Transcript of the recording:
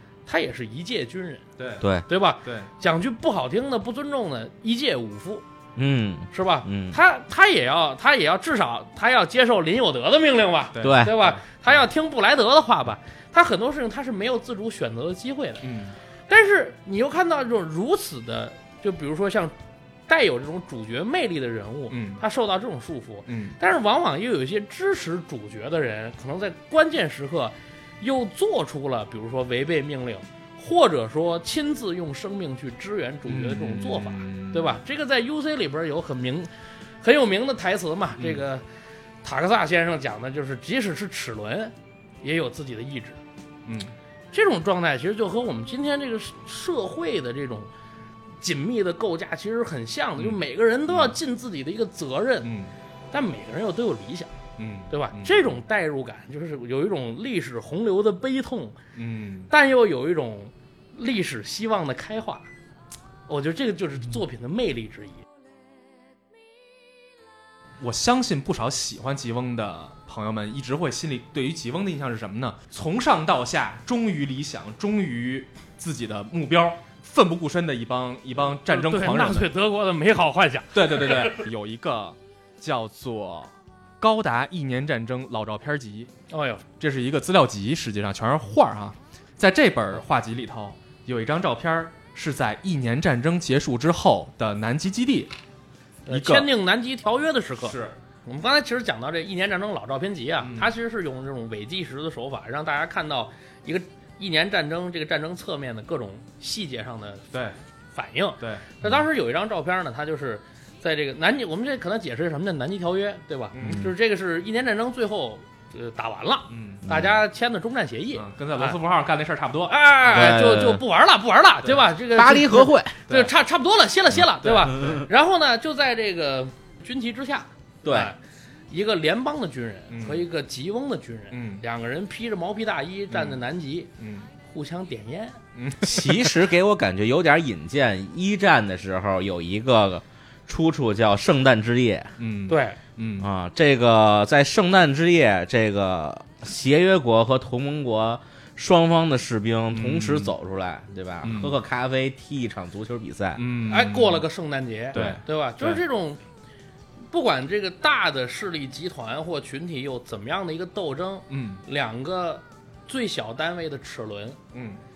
他也是一介军人，对对，对吧？对讲句不好听的、不尊重的，一介武夫嗯，是吧？嗯他他也要，他也要，至少他要接受林有德的命令吧，对对，对吧？他要听布莱德的话吧。他很多事情他是没有自主选择的机会的。嗯，但是你又看到这种如此的，就比如说像带有这种主角魅力的人物，嗯他受到这种束缚，嗯，但是往往又有一些支持主角的人，可能在关键时刻又做出了，比如说违背命令，或者说亲自用生命去支援主角的这种做嗯法，对吧？这个在 UC 里边有很明很有名的台词嘛，嗯这个塔克萨先生讲的就是，即使是齿轮，也有自己的意志。嗯，这种状态其实就和我们今天这个社社会的这种紧密的构架其实很像的，嗯就每个人都要尽自己的一个责任，嗯但每个人又都有理想，嗯，对吧？嗯这种代入感就是有一种历史洪流的悲痛，嗯，但又有一种历史希望的开化。我觉得这个就是作品的魅力之一。我相信不少喜欢吉翁的朋友们一直会心里对于吉翁的印象是什么呢？从上到下，忠于理想，忠于自己的目标，奋不顾身的一帮一帮战争狂人对纳们。粹德国的美好幻想，对对对对，有一个叫做《高达一年战争老照片集》，哎呦，这是一个资料集，实际上全是画儿啊。在这本画集里头，有一张照片儿是在一年战争结束之后的南极基地，呃一个签订南极条约的时刻是我们刚才其实讲到这一年战争老照片集啊，嗯它其实是用这种伪纪实的手法，让大家看到一个一年战争这个战争侧面的各种细节上的对反应。对，那当时有一张照片呢，它就是在这个南极，我们这可能解释什么叫南极条约，对吧？嗯就是这个是一年战争最后呃打完了，嗯大家签的中战协议，嗯，跟在罗斯福号干那事儿差不多。哎，对就对对就不玩了，不玩了，对吧？这个巴黎和会，对，对嗯差差不多了，歇了歇了，对对吧？然后呢，就在这个军旗之下，对哎一个联邦的军人嗯和一个吉翁的军人，嗯两个人披着毛皮大衣站在南极，嗯互相点烟。其实给我感觉有点引荐一战的时候有一个出处叫《圣诞之夜嗯，对，嗯》啊，这个在圣诞之夜，这个协约国和同盟国双方的士兵同时走出来，对吧？嗯喝个咖啡，踢一场足球比赛，嗯，哎，过了个哎圣诞节，对对吧？就是对这种，不管这个大的势力集团或群体有怎么样的一个斗争，嗯两个最小单位的齿轮嗯，